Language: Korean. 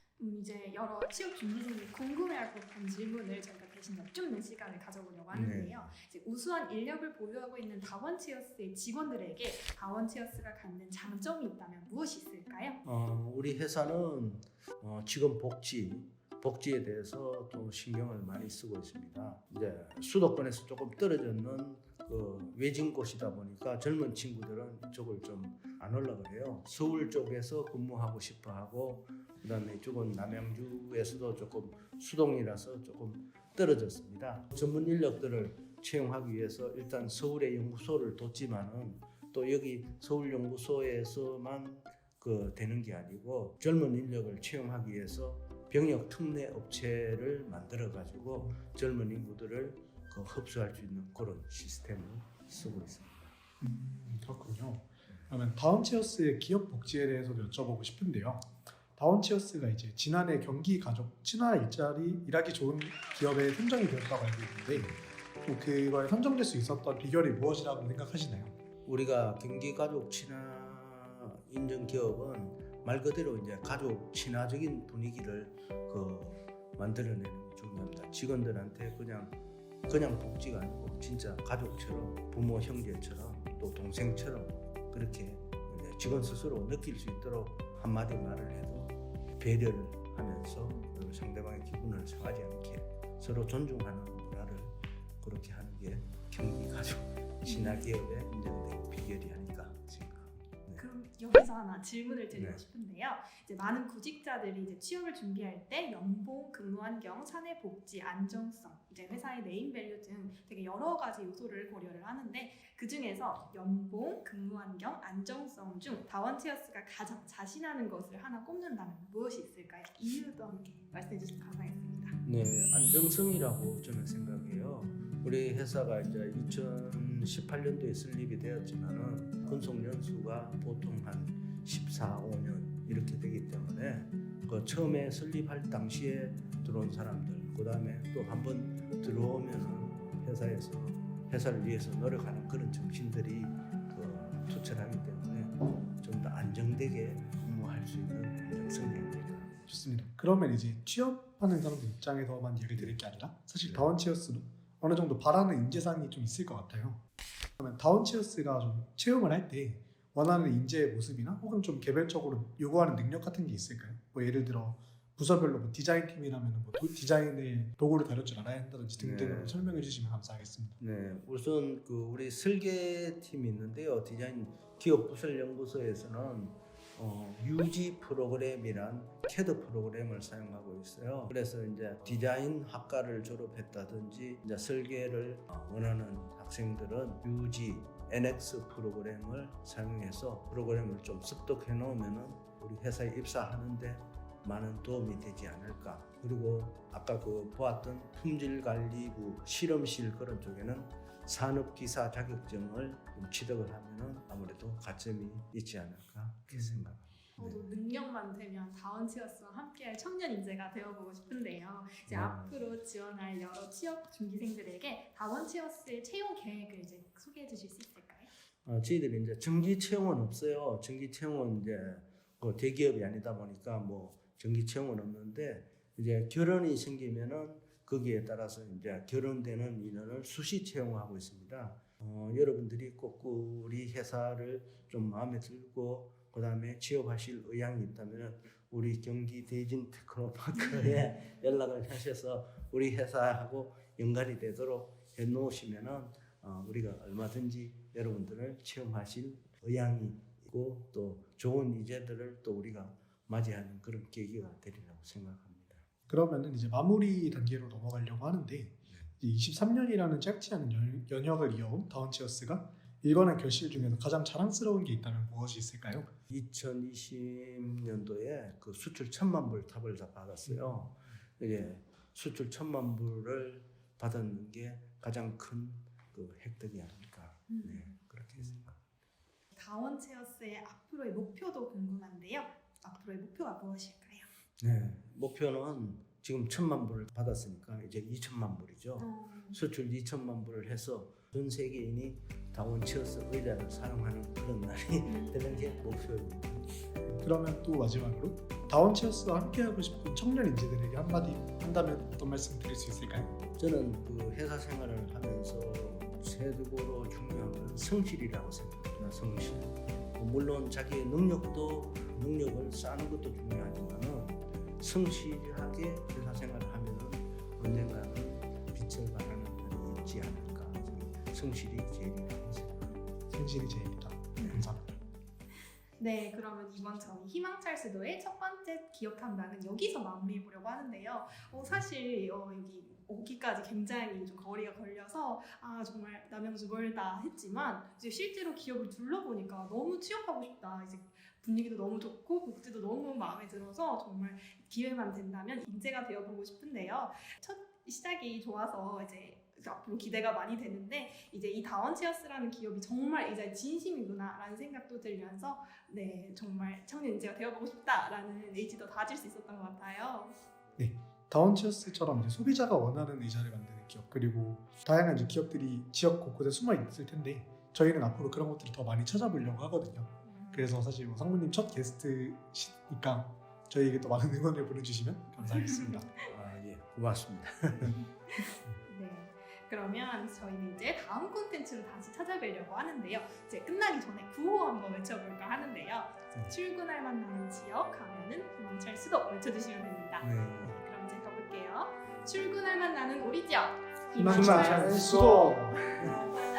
음, 이제 여러 취업 준비생이 궁금해할 법한 질문을 저희가 대신 여쭙는 시간을 가져보려고 하는데요. 이제 우수한 인력을 보유하고 있는 다원치어스의 직원들에게 다원치어스가 갖는 장점이 있다면 무엇이 있을까요? 어, 우리 회사는 어, 직원 복지, 복지에 대해서 또 신경을 많이 쓰고 있습니다. 이제 수도권에서 조금 떨어졌는 그 외진 곳이다 보니까 젊은 친구들은 이쪽을 좀 안 올라 그래요. 서울 쪽에서 근무하고 싶어 하고 그다음에 이쪽은 남양주에서도 조금 수동이라서 조금 떨어졌습니다. 전문 인력들을 채용하기 위해서 일단 서울에 연구소를 뒀지만은 또 여기 서울 연구소에서만 그 되는 게 아니고 젊은 인력을 채용하기 위해서 병역 특례 업체를 만들어 가지고 젊은 인구들을 그 흡수할 수 있는 그런 시스템을 쓰고 있습니다. 음, 그렇군요. 그러면 다원치어스의 기업 복지에 대해서도 여쭤보고 싶은데요. 다원치어스가 이제 지난해 경기 가족 친화 일자리 일하기 좋은 기업에 선정이 되었다고 알고 있는데 좀 그거에 선정될 수 있었던 비결이 무엇이라고 생각하시나요? 우리가 경기 가족 친화 인증 기업은 말 그대로 이제 가족 친화적인 분위기를 그 만들어내는 게 중요합니다. 직원들한테 그냥 그냥 복지가 아니고 진짜 가족처럼 부모 형제처럼 또 동생처럼 그렇게 이제 직원 스스로 느낄 수 있도록 한마디 말을 해도 배려를 하면서 상대방의 기분을 상하지 않게 서로 존중하는 문화를 그렇게 하는 게 경기 가족 친화 기업의 인정된 비결이 생각합니다. 여기서 하나 질문을 드리고 네. 싶은데요. 이제 많은 구직자들이 이제 취업을 준비할 때 연봉, 근무 환경, 사내 복지, 안정성, 이제 회사의 네임 밸류 등 되게 여러 가지 요소를 고려를 하는데 그 중에서 연봉, 근무 환경, 안정성 중 다원티어스가 가장 자신하는 것을 하나 꼽는다면 무엇이 있을까요? 이유도 함께 말씀해 주시면 감사하겠습니다. 네, 안정성이라고 저는 생각해요. 우리 회사가 이제 2018년도에 설립이 되었지만은 근속 연수가 보통 한 14, 5년 이렇게 되기 때문에 그 처음에 설립할 당시에 들어온 사람들, 그 다음에 또 한 번 들어오면은 회사에서 회사를 위해서 노력하는 그런 정신들이 그 투철하기 때문에 좀 더 안정되게 근무할 수 있는 안정성이. 좋습니다. 그러면 이제 취업하는 사람들 입장에서만 얘기를 드릴 게 아니라 사실 네. 다원치어스도 어느 정도 바라는 인재상이 좀 있을 것 같아요. 그러면 다원치어스가 좀 채용을 할 때 원하는 인재의 모습이나 혹은 좀 개별적으로 요구하는 능력 같은 게 있을까요? 뭐 예를 들어 부서별로 뭐 디자인 팀이라면 뭐 도- 디자인의 도구를 다룰 줄 알아야 한다든지 등등으로 네. 설명해 주시면 감사하겠습니다. 네, 우선 그 우리 설계 팀이 있는데요. 디자인 기업 부설 연구소에서는 어, UG 프로그램이란 CAD 프로그램을 사용하고 있어요. 그래서 이제 디자인 학과를 졸업했다든지 이제 설계를 어, 원하는 학생들은 UG NX 프로그램을 사용해서 프로그램을 좀 습득해 놓으면은 우리 회사에 입사하는데 많은 도움이 되지 않을까. 그리고 아까 그 보았던 품질관리부 실험실 그런 쪽에는 산업기사 자격증을 좀 취득을 하면은 아무래도 가점이 있지 않을까 그렇게 생각합니다. 저도 능력만 되면 다원 치어스와 함께할 청년 인재가 되어보고 싶은데요. 이제 네. 앞으로 지원할 여러 취업 준비생들에게 다원 치어스의 채용 계획을 이제 소개해 주실 수 있을까요? 어, 저희들이 이제 정기 채용은 없어요. 정기 채용은 이제 그 대기업이 아니다 보니까 뭐 정기 채용은 없는데 이제 결혼이 생기면은 거기에 따라서 이제 결혼되는 인원을 수시 채용하고 있습니다. 어, 여러분들이 꼭 우리 회사를 좀 마음에 들고 그 다음에 취업하실 의향이 있다면 우리 경기 대진 테크노파크에 연락을 하셔서 우리 회사하고 연관이 되도록 해 놓으시면은 어, 우리가 얼마든지 여러분들을 체험하실 의향이 있고 또 좋은 이제들을 또 우리가 맞이하는 그런 계기가 되리라고 생각합니다. 그러면은 이제 마무리 단계로 넘어가려고 하는데 23년이라는 짧지 않은 연, 연혁을 이어온 다운치어스가 일관한 결실 중에서 가장 자랑스러운 게 있다면 무엇이 있을까요? 2020년도에 그 수출 천만 불 탑을 다 받았어요. 이게 수출 천만 불을 받았는 게 가장 큰 그 획득이 아닐까. 음. 네, 그렇게 생각. 다원체어스의 앞으로의 목표도 궁금한데요. 앞으로의 목표가 무엇일까요? 네, 목표는 지금 천만 불을 받았으니까 이제 2천만 불이죠. 어, 수출 2천만 불을 해서 전 세계인이 다운치어스 의자를 사용하는 그런 날이 되는 게 목표입니다. 그러면 또 마지막으로 다운치어스와 함께하고 싶은 청년 인재들에게 한마디 한다면 어떤 말씀 드릴 수 있을까요? 저는 그 회사 생활을 하면서 최고로 중요한 건 성실이라고 생각합니다. 성실. 뭐 물론 자기의 능력도 능력을 쌓는 것도 중요하지만은 성실하게 회사 생활을 하면은 언젠가는 빛을 발하는 날이 있지 않을까. 성실이 제일이라고 생각합니다. 성실이 제일이다. 감사합니다. 네, 그러면 이번 저희 희망찰 수도의 첫 번째 기억한다는 여기서 마무리해 보려고 하는데요. 어, 사실 어, 여기 오기까지 굉장히 좀 거리가 걸려서 아 정말 남양주 멀다 했지만 이제 실제로 기업을 둘러보니까 너무 취업하고 싶다. 이제 분위기도 너무 좋고 복지도 너무 마음에 들어서 정말 기회만 된다면 인재가 되어보고 싶은데요. 첫 시작이 좋아서 이제 앞으로 기대가 많이 되는데 이제 이 다원치어스라는 기업이 정말 이제 진심이구나라는 생각도 들면서 네 정말 청년 인재가 되어보고 싶다라는 의지도 다질 수 있었던 것 같아요. 다운치어스처럼 이제 소비자가 원하는 의자를 만드는 기업 그리고 다양한 기업들이 지역 곳곳에 숨어 있을 텐데 저희는 앞으로 그런 것들을 더 많이 찾아보려고 하거든요. 그래서 사실 뭐 상무님 첫 게스트시니까 저희에게 또 많은 응원을 보내주시면 감사하겠습니다. 아, 예, 고맙습니다. 네. 그러면 저희는 이제 다음 콘텐츠로 다시 찾아뵈려고 하는데요. 이제 끝나기 전에 구호 한번 외쳐볼까 하는데요. 네. 출근할 만한 지역 가면은 희망찰 수도 외쳐주시면 됩니다. 네. 네, 그럼 이제 가볼게요. 출근할 만나는 우리 지역 희망찬 수고!